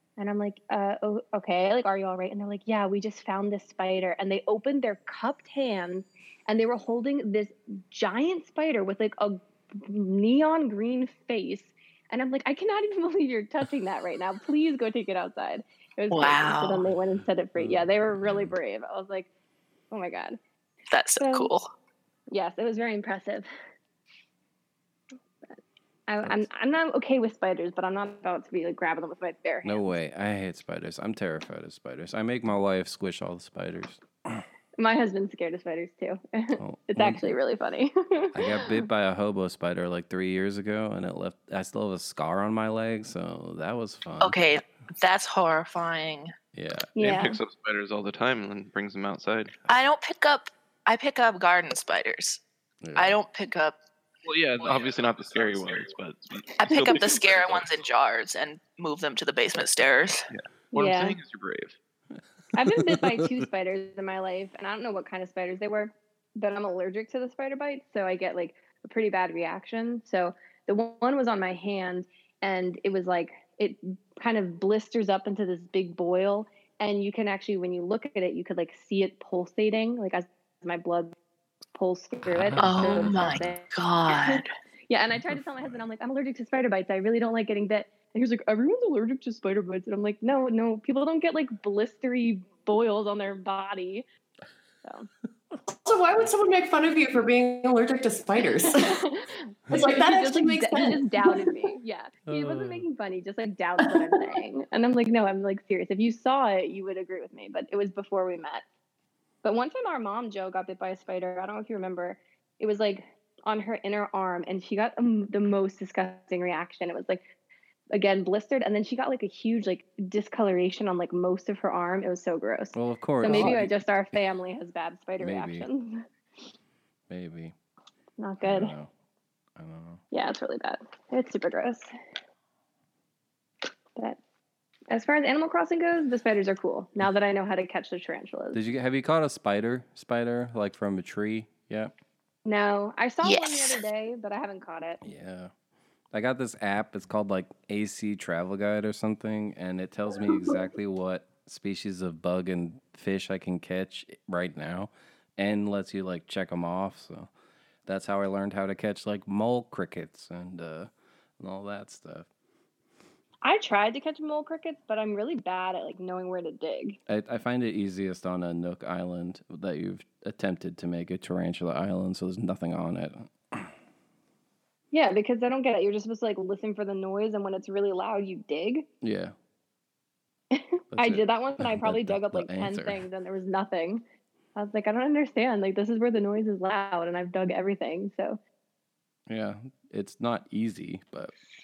And I'm like, uh, oh, okay. Like, are you all right? And they're like, yeah, we just found this spider. And they opened their cupped hands and they were holding this giant spider with like a neon green face. And I'm like, I cannot even believe you're touching that right now. Please go take it outside. It was crazy. So then they went and set it free. Yeah, they were really brave. I was like, oh my God. That's so So- cool. Yes, it was very impressive. But I, I'm I'm not okay with spiders, but I'm not about to be like grabbing them with my bare hands. No way. I hate spiders. I'm terrified of spiders. I make my wife squish all the spiders. My husband's scared of spiders too. Oh, it's one- actually really funny. I got bit by a hobo spider like three years ago, and it left. I still have a scar on my leg, so that was fun. Okay, that's horrifying. Yeah. Dan yeah. picks up spiders all the time and then brings them outside. I don't pick up, I pick up garden spiders. yeah. I don't pick up Well, yeah, obviously not the scary ones, but I pick up the some scary ones in jars and move them to the basement stairs. Yeah. What Yeah. I'm saying is you're brave. I've been bit by two spiders in my life, and I don't know what kind of spiders they were, but I'm allergic to the spider bites, so I get like a pretty bad reaction. So the one was on my hand, and it was like it kind of blisters up into this big boil, and you can actually, when you look at it, you could like see it pulsating, like as my blood pulls through it. Oh my pulsing. god. Yeah, and I tried to tell my husband, I'm like, I'm allergic to spider bites. I really don't like getting bit. And he was like, everyone's allergic to spider bites. And I'm like, no, no, people don't get like blistery boils on their body. So So why would someone make fun of you for being allergic to spiders? it's like, that he actually makes He sense. just doubted me. Yeah, he Uh. wasn't making fun. He just like doubted what I'm saying. And I'm like, no, I'm like serious. If you saw it, you would agree with me. But it was before we met. But one time, our mom Joe got bit by a spider. I don't know if you remember. It was like on her inner arm, and she got um, the most disgusting reaction. It was like again blistered, and then she got like a huge like discoloration on like most of her arm. It was so gross. Well, of course. So maybe I just our family has bad spider Maybe. reactions. Maybe. Not I good. don't know. I don't know. Yeah, it's really bad. It's super gross. But as far as Animal Crossing goes, the spiders are cool. Now that I know how to catch the tarantulas. Did you have you caught a spider? Spider like from a tree? Yeah. no, I saw one the other day, but I haven't caught it. Yeah. I got this app. It's called like AC Travel Guide or something, and it tells me exactly what species of bug and fish I can catch right now, and lets you like check them off. So that's how I learned how to catch like mole crickets and uh, and all that stuff. I tried to catch mole crickets, but I'm really bad at like knowing where to dig. I, I find it easiest on a Nook Island that you've attempted to make a tarantula island, so there's nothing on it. Yeah, because I don't get it. You're just supposed to like listen for the noise, and when it's really loud, you dig. Yeah. I it. did that once, and I probably dug up like ten answer. things, and there was nothing. I was like, I don't understand. Like, this is where the noise is loud, and I've dug everything. So Yeah, it's not easy, but